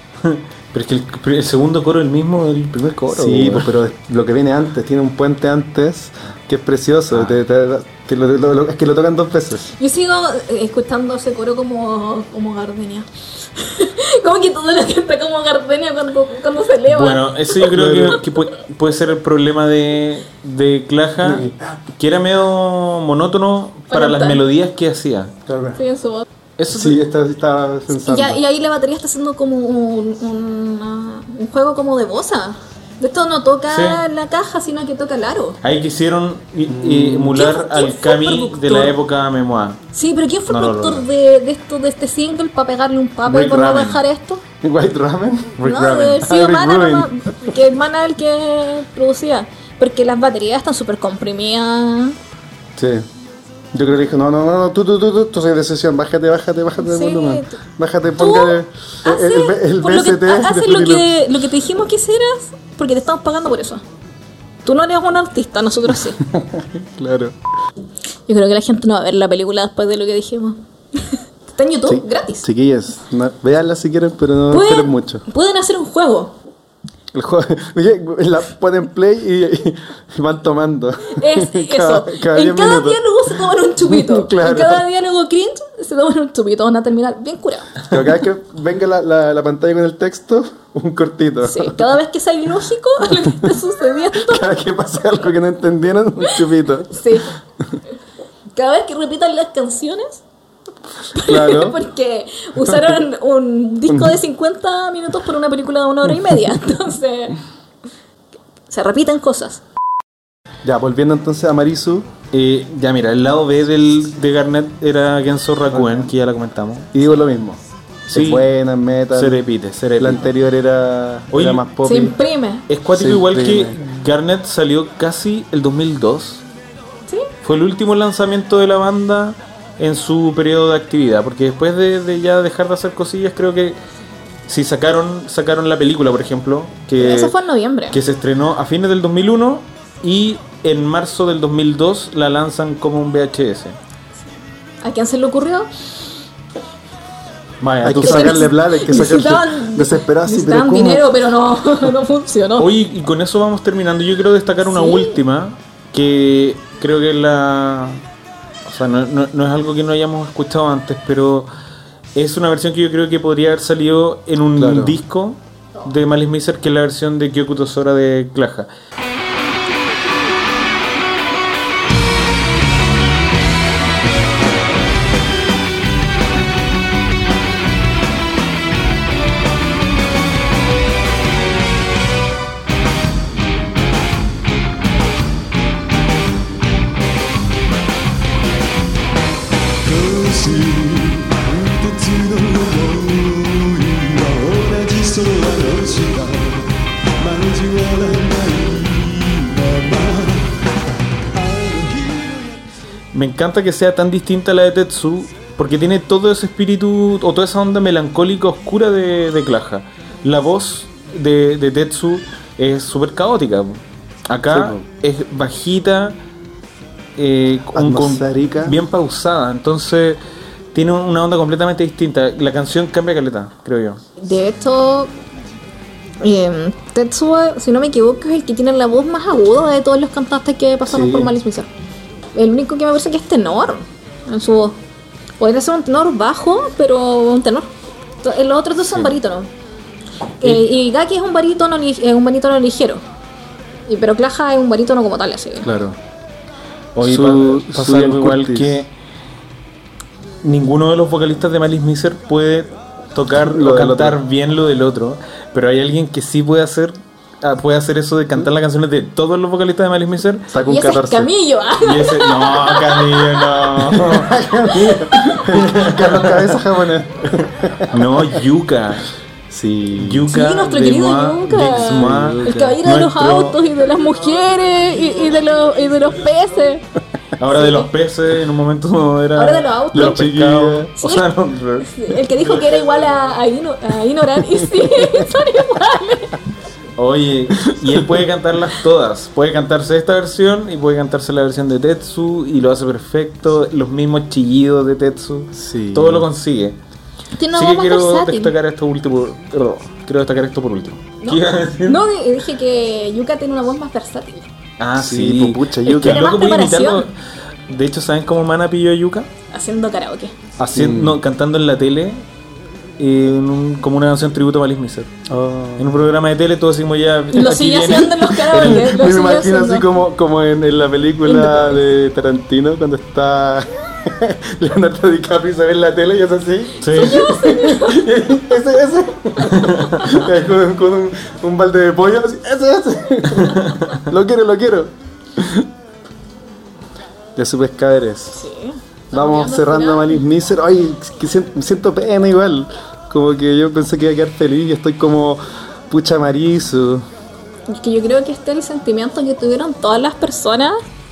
Pero es que el, pero el segundo coro es el mismo del primer coro. Sí, weón. pues, pero lo que viene antes, tiene un puente antes que es precioso. Te- te- te lo- lo- lo- es que lo tocan dos veces. Yo sigo eh, escuchando ese coro como, como Gardenia. como que toda la gente como Gardenia cuando, cuando se eleva. Bueno, ese yo creo que, que pu- puede ser el problema de, de Claja, que era medio monótono para las Parental. melodías que hacía. Sí, en su voz. Eso Sí, esta- estaba Y, pensando. ya- y ahí la batería está haciendo como un, una- un juego como de bosa. De esto no toca Sí. la caja, sino que toca el aro. Ahí quisieron i- i- ¿Quién- emular quién fue al el Cami de productor? la época Memoir. Sí, pero ¿quién fue el No, no, productor no, no. De, de esto, de este single para pegarle un papo y Rick por no Rubin. dejar esto? White Ramen. Rick no, Rubin. debe haber sido Ah, Rick Mana Rubin. nomás, porque el Mana es el que producía. Porque las baterías están súper comprimidas. Sí. Yo creo que dijo, no, no, no, no, tú, tú, tú, tú, tú soy de sesión, bájate, bájate, bájate el Sí, volumen. tú- Bájate, Tú póngale el, haces el, el por lo que- BST de haces Fruity lo Loops. que, lo que te dijimos que hicieras porque te estamos pagando por eso. Tú no eres un artista, nosotros sí. Claro. Yo creo que la gente no va a ver la película después de lo que dijimos. Está en YouTube, Sí, gratis. Chiquillas, no, véanla si quieren, pero no esperen mucho. pueden hacer un juego. El juego, oye, la ponen play y, y van tomando. Es eso. Cada- cada en diez cada minutos. diálogo se toman un chupito. Claro. En cada diálogo cringe se toman un chupito. Van a terminar bien curados. Pero cada vez que venga la, la, la pantalla con el texto, un cortito. Sí, cada vez que sea ilógico lo que está sucediendo. Cada vez que pase algo que no entendieron, un chupito. Sí. Cada vez que repitan las canciones. Claro. Porque usaron un disco de 50 minutos por una película de una hora y media. Entonces. Se repiten cosas. Ya, volviendo entonces a Marisu. Eh, ya mira, el lado B del, de Garnet era Genso Rakuen, que ya la comentamos. Y digo lo mismo. Sí. Es buena, es metal. Se repite, se La repite. anterior era, Oye, era más pop. Se imprime. Es cuático se igual que imprime. Garnet salió casi el 2002. ¿Sí? Fue el último lanzamiento de la banda en su periodo de actividad, porque después de, de ya dejar de hacer cosillas, creo que si sacaron sacaron la película, por ejemplo, que, Eso fue en noviembre. que se estrenó a fines del 2001 y en marzo del 2002 la lanzan como un VHS. ¿A quién se le ocurrió? Maya, Hay tú que sabes. sacarle plan, hay que sacarle. Necesitaban- Desesperado, sí, pero necesitaban ¿cómo? dinero, pero no, no funcionó. Oye, y con eso vamos terminando. Yo quiero destacar una Sí. última que creo que es la. O sea, no, no- no es algo que no hayamos escuchado antes, pero es una versión que yo creo que podría haber salido en un Claro. disco de Malice Miser, que es la versión de Kyoku Tosora de Claja. 「どうしよう」「二つの想いは同じ空の下」「交わらないまま」「あの日の約束 Me encanta que sea tan distinta a la de Tetsu, porque tiene todo ese espíritu o toda esa onda melancólica oscura de, de Claja. La voz de, de Tetsu es súper caótica. po. Acá es bajita, eh, con- con- Atmosférica. bien pausada, entonces tiene una onda completamente distinta. La canción cambia caleta, creo yo. De hecho, eh, Tetsuo, si no me equivoco, es el que tiene la voz más aguda de todos los cantantes que pasaron Sí. por Malice Mizer. el único que me parece que es tenor en su voz. Podría ser un tenor bajo, pero un tenor. To- eh, Los otros dos son Sí. barítonos. Eh, y Gaki es un barítono, li- eh, un barítono ligero. Y, pero Claja es un barítono como tal, así. Claro. Hoy Su- pa- pasa Suyan algo igual Curtis. que ninguno de los vocalistas de Malice Miser puede tocar Lo o del cantar otro. bien lo del otro, pero hay alguien que sí puede hacer ah, puede hacer eso de cantar las canciones de todos los vocalistas de Malice Miser. Saca un Y ese es 14. Camillo, ¿ah? Y ese no, Camilo, no. Carlos Cabeza japonés. No, Yuka. Sí. Yuka. Sí, nuestro de querido Moa, Yuka. de Moa. El caballero de los Nuestro- autos y de las mujeres y, y de, los, y de los peces. Ahora de los peces, en un momento era. Ahora de los autos. los pescados. Sí. O sea, no, El que dijo que era igual a, a, Ino- a Inoran y sí, son iguales. Oye, y él puede cantarlas todas. Puede cantarse esta versión y puede cantarse la versión de Tetsu y lo hace perfecto. Los mismos chillidos de Tetsu. Sí. Todo lo consigue. Tiene Así una voz que más quiero versátil. destacar esto último. perdón, quiero destacar esto por último. ¿Qué iba a decir? No, di- dije que Yuka tiene una voz más versátil. Ah, Sí, pues, pupucha, sí, Es que yuca. el loco Tiene más puede preparación. imitarlo. De hecho, ¿saben cómo Mana pilló a Yuka? Haciendo karaoke. Haciendo, Mm. no, cantando en la tele eh, en un- como una canción tributo a Malice Mizer. Oh. Ah. En un programa de tele todos decimos ya. Lo aquí sigue viene. haciendo en los karaoke. Yo Lo me sigue imagino haciendo. así como, como en, en la película de Tarantino cuando está Leonardo DiCaprio y se ve en la tele y es así. Sí. Ese, ese. con con un, un balde de pollo así. Ese, ese. lo quiero, lo quiero. De sus pescaderes. Sí. Vamos Estamos cerrando a llegando al Malis Miser. Ay, que siento, siento pena igual. Como que yo pensé que iba a quedar feliz y estoy como pucha marizo. final. Es que yo creo que este es el sentimiento que tuvieron todas las personas